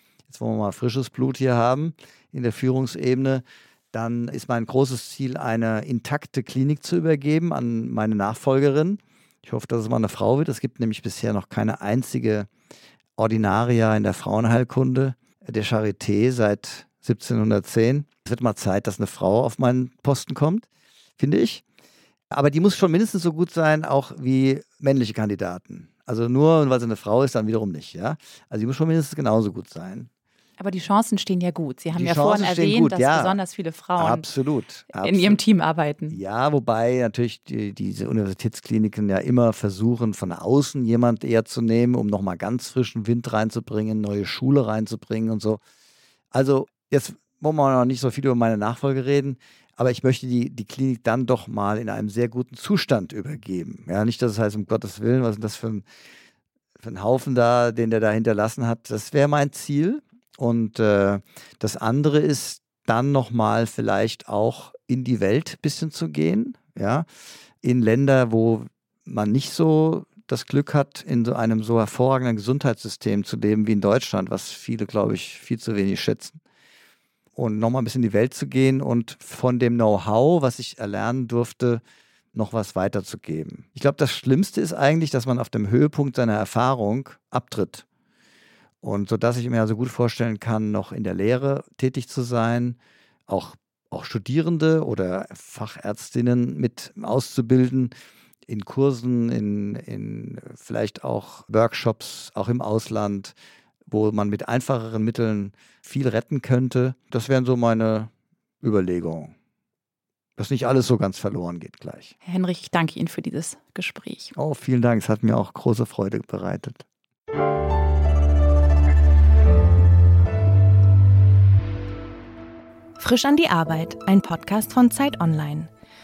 jetzt wollen wir mal frisches Blut hier haben in der Führungsebene, dann ist mein großes Ziel, eine intakte Klinik zu übergeben an meine Nachfolgerin. Ich hoffe, dass es mal eine Frau wird. Es gibt nämlich bisher noch keine einzige Ordinaria in der Frauenheilkunde der Charité seit 1710. Es wird mal Zeit, dass eine Frau auf meinen Posten kommt, finde ich. Aber die muss schon mindestens so gut sein, auch wie männliche Kandidaten. Also nur, weil sie eine Frau ist, dann wiederum nicht, ja. Also die muss schon mindestens genauso gut sein. Aber die Chancen stehen ja gut. Sie haben Die ja vorhin Chancen stehen erwähnt, gut, dass ja. besonders viele Frauen Absolut. in absolut. ihrem Team arbeiten. Ja, wobei natürlich die, diese Universitätskliniken ja immer versuchen, von außen jemand eher zu nehmen, um nochmal ganz frischen Wind reinzubringen, neue Schule reinzubringen und so. Also jetzt wollen wir noch nicht so viel über meine Nachfolge reden, aber ich möchte die, die Klinik dann doch mal in einem sehr guten Zustand übergeben. Ja, nicht, dass es heißt, um Gottes Willen, was ist das für ein, für ein Haufen da, den der da hinterlassen hat. Das wäre mein Ziel. Und äh, das andere ist dann nochmal vielleicht auch in die Welt ein bisschen zu gehen, ja, in Länder, wo man nicht so das Glück hat, in so einem so hervorragenden Gesundheitssystem zu leben wie in Deutschland, was viele, glaube ich, viel zu wenig schätzen. Und nochmal ein bisschen in die Welt zu gehen und von dem Know-how, was ich erlernen durfte, noch was weiterzugeben. Ich glaube, das Schlimmste ist eigentlich, dass man auf dem Höhepunkt seiner Erfahrung abtritt. Und so dass ich mir also gut vorstellen kann, noch in der Lehre tätig zu sein, auch, auch Studierende oder Fachärztinnen mit auszubilden, in Kursen, in, in vielleicht auch Workshops, auch im Ausland, wo man mit einfacheren Mitteln viel retten könnte. Das wären so meine Überlegungen. Dass nicht alles so ganz verloren geht gleich. Herr Henrich, ich danke Ihnen für dieses Gespräch. Oh, vielen Dank. Es hat mir auch große Freude bereitet. Frisch an die Arbeit, ein Podcast von Zeit Online.